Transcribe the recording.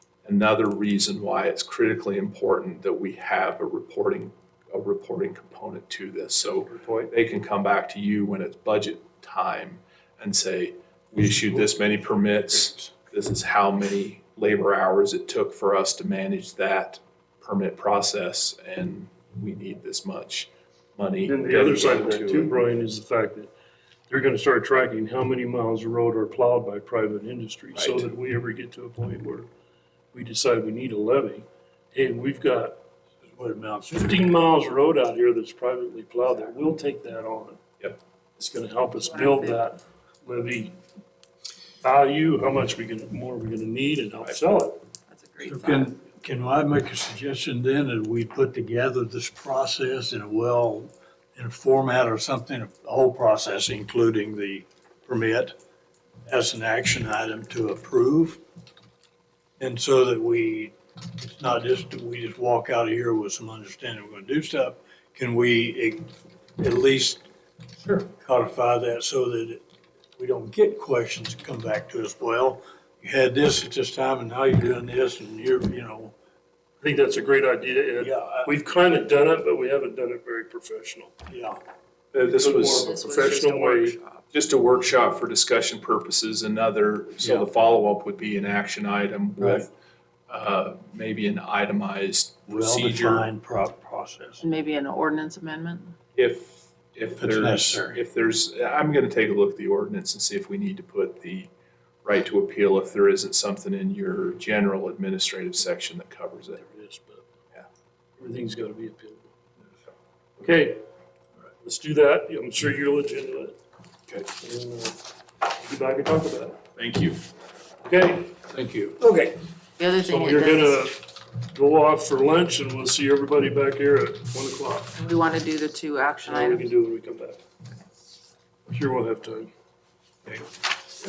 another reason why it's critically important that we have a reporting, a reporting component to this. So they can come back to you when it's budget time and say, we issued this many permits, this is how many labor hours it took for us to manage that permit process, and we need this much money. Then the other side of dedicated that to too, it. Brian, is the fact that they're gonna start tracking how many miles of road are plowed by private industry. So Right. that we ever get to a point where we decide we need a levy, and we've got, what amounts, fifteen miles of road out here that's privately plowed, that we'll take that on. Yep. It's gonna help us build that levy value, how much we can, more we're gonna need and help sell it. That's a great So thought. Can, can I make a suggestion then that we put together this process in a well, in a format or something, the whole process, including the permit, as an action item to approve? And so that we, it's not just, that we just walk out of here with some understanding we're gonna do stuff. Can we e, at at least Sure. codify that so that it- we don't get questions that come back to us, well, you had this at this time and now you're doing this and you're, you know, I think that's a great idea, Ed. yeah, I- We've kinda done it, but we haven't done it very professional. yeah. Uh, This Put was. more of a This was just a professional way. workshop. Just a workshop for discussion purposes, another, so the follow-up would be an action item Right. with uh, maybe an itemized procedure. Well-defined pro- process. And maybe an ordinance amendment? If, if If it's there's, necessary. if there's, I'm gonna take a look at the ordinance and see if we need to put the right to appeal if there isn't something in your general administrative section that covers it. there is, but Yeah. everything's gotta be appealable. Okay, let's do that. I'm sure you're legitimate. Okay. And, uh, we'll Be back and talk about it. Thank you. Okay, Thank you. okay. The other So thing it you're gonna does, go off for lunch and we'll see everybody back here at one o'clock. we want to do the two action And we can items. do it when we come back. Sure we'll have time.